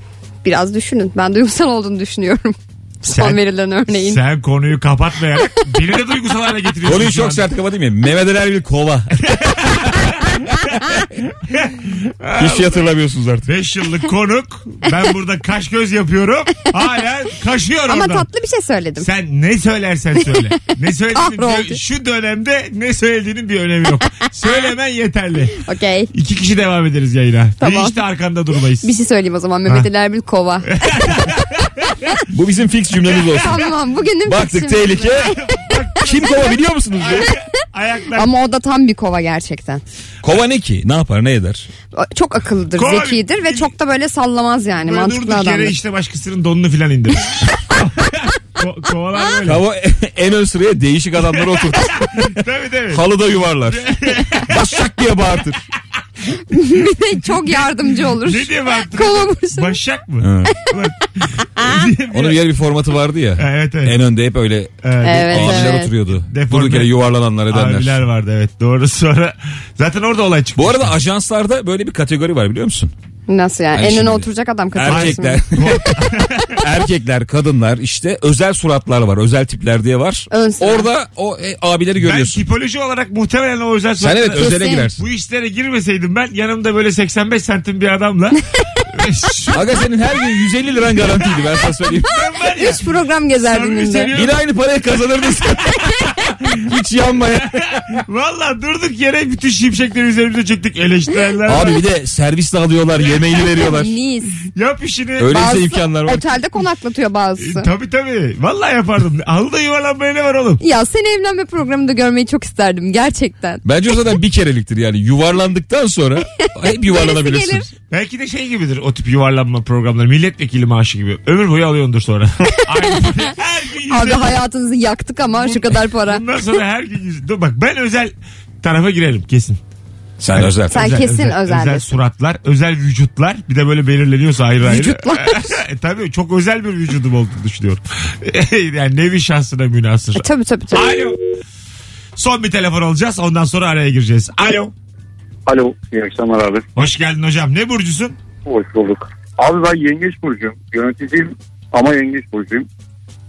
Biraz düşünün. Ben duygusal olduğunu düşünüyorum. Son verilen örneğin. sen konuyu kapatmayarak beni de duygusal hale getiriyorsun. Konuyu şu çok anda. sert kapatayım ya. Mehmet Ali Erbil kova. Hiç şey hatırlamıyorsunuz artık. Beş yıllık konuk. Ben burada kaş göz yapıyorum. Hala kaşıyor Ama oradan. tatlı bir şey söyledim. Sen ne söylersen söyle. Ne söylediğinin Kahroldu. bir- şu dönemde ne söylediğinin bir önemi yok. Söylemen yeterli. Okey. İki kişi devam ederiz yayına. Tamam. Bir işte arkanda durmayız. Bir şey söyleyeyim o zaman. Mehmet Ali Erbil kova. Bu bizim fix cümlemiz olsun. tamam bugünün Baktık fikri- tehlike. Kim kova biliyor musunuz? diye. Ayaklar Ama o da tam bir kova gerçekten. kova ne ki? Ne yapar ne eder? O- Çok akıllıdır, Kova- zekidir ve çok da böyle sallamaz yani. böyle Mantıklı durduk yere adamdır. işte başkasının donunu filan indir. Ko- kovalar böyle. Kova en ön sıraya değişik adamları oturtur. tabii tabii. Halıda yuvarlar. Başak diye bağırtır. çok yardımcı olur. Ne diye baktın? Kova bursu. Başak mı? Onun bir yer bir formatı vardı ya. Evet, evet. En önde hep öyle Evet, abiler evet. oturuyordu. Deforme. Durduk yere yuvarlananlar edenler. Ee, Abiler vardı evet doğru sonra zaten orada olay çıktı. Bu arada ajanslarda böyle bir kategori var biliyor musun? Nasıl yani? Ay en şimdi. öne oturacak adam kaçırmasın. Erkekler, erkekler, kadınlar işte özel suratlar var, özel tipler diye var. Ön sıra. Orada o e, abileri ben görüyorsun. tipoloji olarak muhtemelen o özel Sen evet sokakta- özele Kesin. girersin. bu işlere girmeseydim ben yanımda böyle 85 santim bir adamla Şu- Aga senin her gün 150 liran garantiydi ben sana söyleyeyim. ben var ya, Üç program gezer samimi günde. söylüyorum. Yine aynı parayı kazanırdın sen. Hiç yanmaya. Valla durduk yere bütün şimşekleri üzerimize çektik eleştiriler. var. Abi bir de servisle alıyorlar, yemeğini veriyorlar. Nice. Yap işini. E, Öyleyse Bazısı imkanlar var. E, Otelde konaklatıyor bazısı. Tabii tabii. Valla yapardım. Halıda yuvarlanmaya ne var oğlum? Ya seni evlenme programında görmeyi çok isterdim gerçekten. Bence o zaten bir kereliktir yani. Yuvarlandıktan sonra hep Gerisi yuvarlanabilirsin. gelir. Belki de şey gibidir o tip yuvarlanma programları. Milletvekili maaşı gibi. Ömür boyu alıyordur sonra. Aynı. Her gün yüz Abi elli. hayatınızı yaktık ama şu kadar para. Bundan sonra her gün yüz- Dur bak ben özel tarafa girerim kesin. Sen özel. Sen kesin özel. Özel suratlar, özel vücutlar. Bir de böyle belirleniyorsa ayrı ayrı. Vücutlar. Tabii çok özel bir vücudum olduğunu düşünüyorum. yani nevi şahsına münasır. E, tabii tabii tabii. Alo. Son bir telefon alacağız. Ondan sonra araya gireceğiz. Alo. Alo, iyi akşamlar abi. Hoş geldin hocam. Ne burcusun? Hoş bulduk. Abi ben yengeç burcuyum. Yöneticiyim ama yengeç burcuyum.